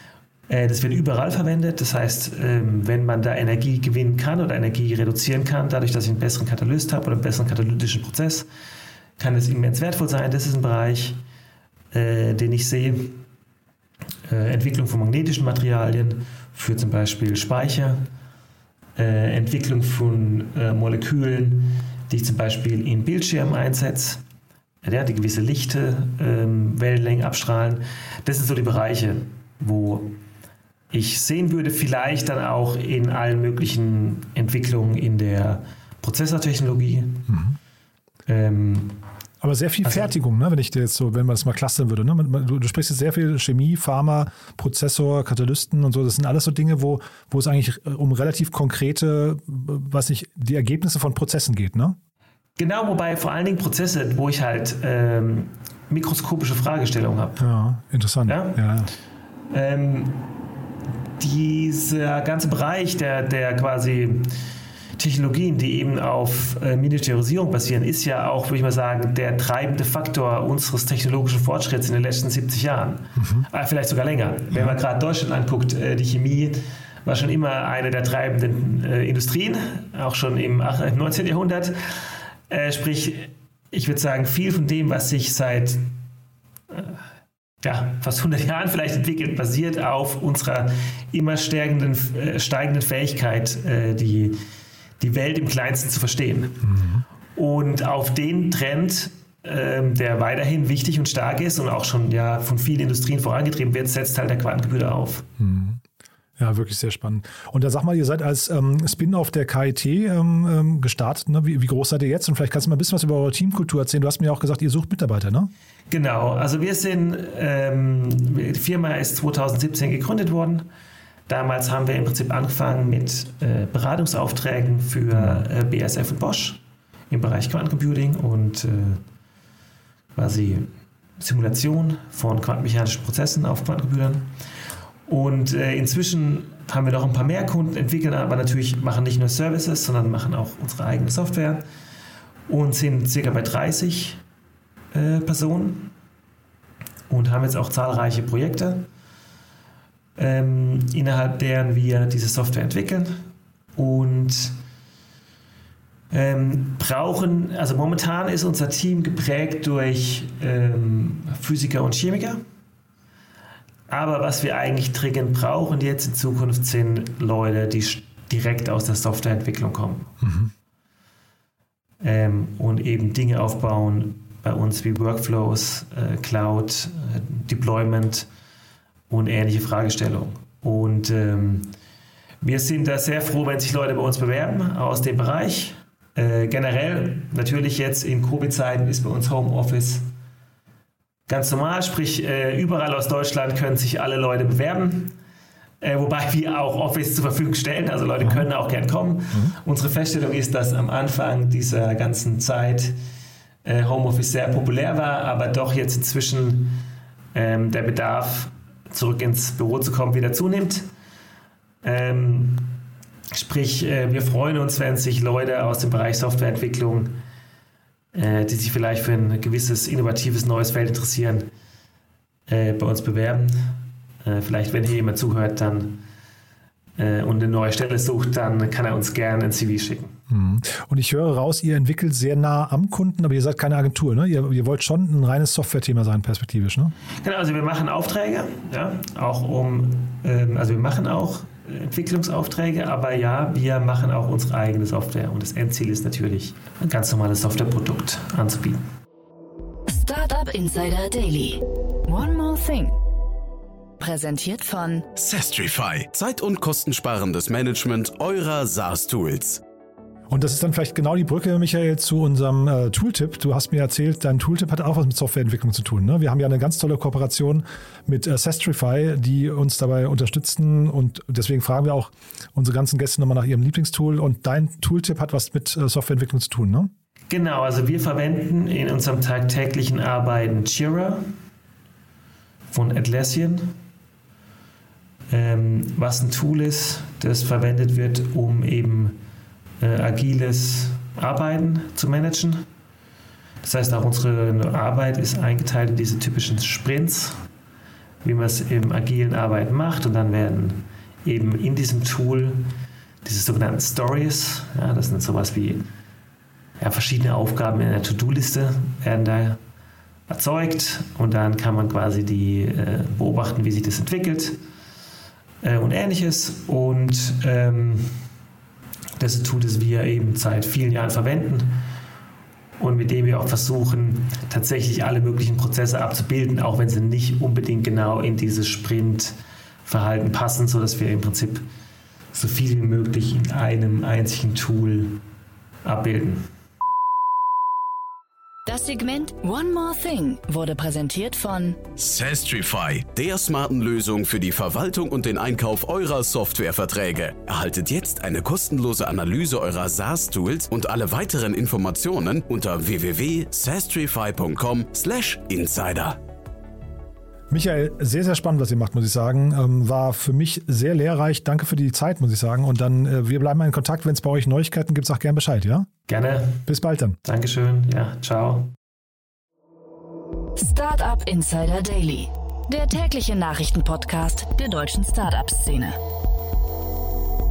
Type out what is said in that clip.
Äh, das wird überall verwendet. Das heißt, ähm, wenn man da Energie gewinnen kann oder Energie reduzieren kann, dadurch, dass ich einen besseren Katalyst habe oder einen besseren katalytischen Prozess, kann es immens wertvoll sein. Das ist ein Bereich, äh, den ich sehe. Äh, Entwicklung von magnetischen Materialien für zum Beispiel Speicher Entwicklung von Molekülen, die ich zum Beispiel in Bildschirmen einsetze, ja, die gewisse Lichte, ähm, Wellenlängen abstrahlen. Das sind so die Bereiche, wo ich sehen würde, vielleicht dann auch in allen möglichen Entwicklungen in der Prozessortechnologie. Mhm. Ähm, aber sehr viel also, Fertigung, ne? wenn ich dir jetzt so, wenn man das mal clustern würde. Ne? Du, du, sprichst jetzt sehr viel Chemie, Pharma, Prozessor, Katalysten und so. Das sind alles so Dinge, wo, wo es eigentlich äh, um relativ konkrete, was nicht, die Ergebnisse von Prozessen geht, ne? Genau, wobei vor allen Dingen Prozesse, wo ich halt ähm, mikroskopische Fragestellungen habe. Ja, interessant. Ja? ja. Ähm, dieser ganze Bereich, der, der quasi Technologien, die eben auf äh, Miniaturisierung basieren, ist ja auch, würde ich mal sagen, der treibende Faktor unseres technologischen Fortschritts in den letzten 70 Jahren. Mhm. Äh, vielleicht sogar länger. Wenn man gerade Deutschland anguckt, äh, die Chemie war schon immer eine der treibenden äh, Industrien, auch schon im 19. Jahrhundert. Äh, sprich, ich würde sagen, viel von dem, was sich seit äh, ja, fast 100 Jahren vielleicht entwickelt, basiert auf unserer immer steigenden, steigenden Fähigkeit, die die Welt im Kleinsten zu verstehen. Mhm. Und auf den Trend, ähm, der weiterhin wichtig und stark ist und auch schon ja von vielen Industrien vorangetrieben wird, setzt halt der Quantencomputer auf. Mhm. Ja, wirklich sehr spannend. Und da sag mal, ihr seid als ähm, Spin-off der KIT ähm, ähm, gestartet. Ne? Wie, wie, groß seid ihr jetzt? Und vielleicht kannst du mal ein bisschen was über eure Teamkultur erzählen. Du hast mir auch gesagt, ihr sucht Mitarbeiter, ne? Genau. Also wir sind, ähm, die Firma ist 2017 gegründet worden. Damals haben wir im Prinzip angefangen mit äh, Beratungsaufträgen für äh, BSF und Bosch im Bereich Quantencomputing und äh, quasi Simulation von quantenmechanischen Prozessen auf Quantencomputern. Und äh, inzwischen haben wir noch ein paar mehr Kunden, entwickeln aber natürlich machen nicht nur Services, sondern machen auch unsere eigene Software und sind circa bei 30 äh, Personen und haben jetzt auch zahlreiche Projekte ähm, innerhalb deren wir diese Software entwickeln und ähm, brauchen, also momentan ist unser Team geprägt durch ähm, Physiker und Chemiker. Aber was wir eigentlich dringend brauchen jetzt in Zukunft sind Leute, die direkt aus der Softwareentwicklung kommen. Mhm. Ähm, und eben Dinge aufbauen bei uns wie Workflows, äh, Cloud, äh, Deployment, und ähnliche Fragestellungen. Und ähm, wir sind da sehr froh, wenn sich Leute bei uns bewerben aus dem Bereich. Äh, generell, natürlich jetzt in Covid-Zeiten ist bei uns Homeoffice ganz normal, sprich äh, überall aus Deutschland können sich alle Leute bewerben. Äh, wobei wir auch Office zur Verfügung stellen, also Leute können auch gern kommen. Mhm. Unsere Feststellung ist, dass am Anfang dieser ganzen Zeit äh, Homeoffice sehr populär war, aber doch jetzt inzwischen ähm, der Bedarf zurück ins Büro zu kommen, wieder zunimmt. Ähm, sprich, äh, wir freuen uns, wenn sich Leute aus dem Bereich Softwareentwicklung, äh, die sich vielleicht für ein gewisses innovatives neues Feld interessieren, äh, bei uns bewerben. Äh, vielleicht, wenn hier jemand zuhört, dann äh, und eine neue Stelle sucht, dann kann er uns gerne ein CV schicken. Mhm. Und ich höre raus, ihr entwickelt sehr nah am Kunden, aber ihr seid keine Agentur, ne? Ihr, ihr wollt schon ein reines Software-Thema sein, perspektivisch, ne? Genau, also wir machen Aufträge, ja, auch um, ähm, also wir machen auch Entwicklungsaufträge, aber ja, wir machen auch unsere eigene Software und das Endziel ist natürlich, ein ganz normales Softwareprodukt anzubieten. Startup Insider Daily. One more thing. Präsentiert von Sestrify. Zeit- und kostensparendes Management eurer SaaS-Tools. Und das ist dann vielleicht genau die Brücke, Michael, zu unserem äh, Tooltip. Du hast mir erzählt, dein Tooltip hat auch was mit Softwareentwicklung zu tun. Ne? Wir haben ja eine ganz tolle Kooperation mit äh, Sestrify, die uns dabei unterstützen. Und deswegen fragen wir auch unsere ganzen Gäste nochmal nach ihrem Lieblingstool. Und dein Tooltip hat was mit äh, Softwareentwicklung zu tun, ne? Genau, also wir verwenden in unserem tagtäglichen Arbeiten Jira von Atlassian, ähm, was ein Tool ist, das verwendet wird, um eben äh, agiles Arbeiten zu managen. Das heißt, auch unsere Arbeit ist eingeteilt in diese typischen Sprints, wie man es im agilen Arbeiten macht. Und dann werden eben in diesem Tool diese sogenannten Stories, ja, das sind sowas wie ja, verschiedene Aufgaben in der To-Do-Liste werden da erzeugt und dann kann man quasi die äh, beobachten, wie sich das entwickelt äh, und ähnliches. Und ähm, das tut es wir eben seit vielen Jahren verwenden und mit dem wir auch versuchen, tatsächlich alle möglichen Prozesse abzubilden, auch wenn sie nicht unbedingt genau in dieses Sprintverhalten passen, sodass wir im Prinzip so viel wie möglich in einem einzigen Tool abbilden. Das Segment One More Thing wurde präsentiert von Sastrify, der smarten Lösung für die Verwaltung und den Einkauf eurer Softwareverträge. Erhaltet jetzt eine kostenlose Analyse eurer SaaS-Tools und alle weiteren Informationen unter www.sastrify.com/insider. Michael, sehr, sehr spannend, was ihr macht, muss ich sagen. Ähm, war für mich sehr lehrreich. Danke für die Zeit, muss ich sagen. Und dann, äh, wir bleiben in Kontakt. Wenn es bei euch Neuigkeiten gibt, sag gern Bescheid, ja? Gerne. Bis bald dann. Dankeschön. Ja, ciao. Startup Insider Daily, der tägliche Nachrichtenpodcast der deutschen Startup-Szene.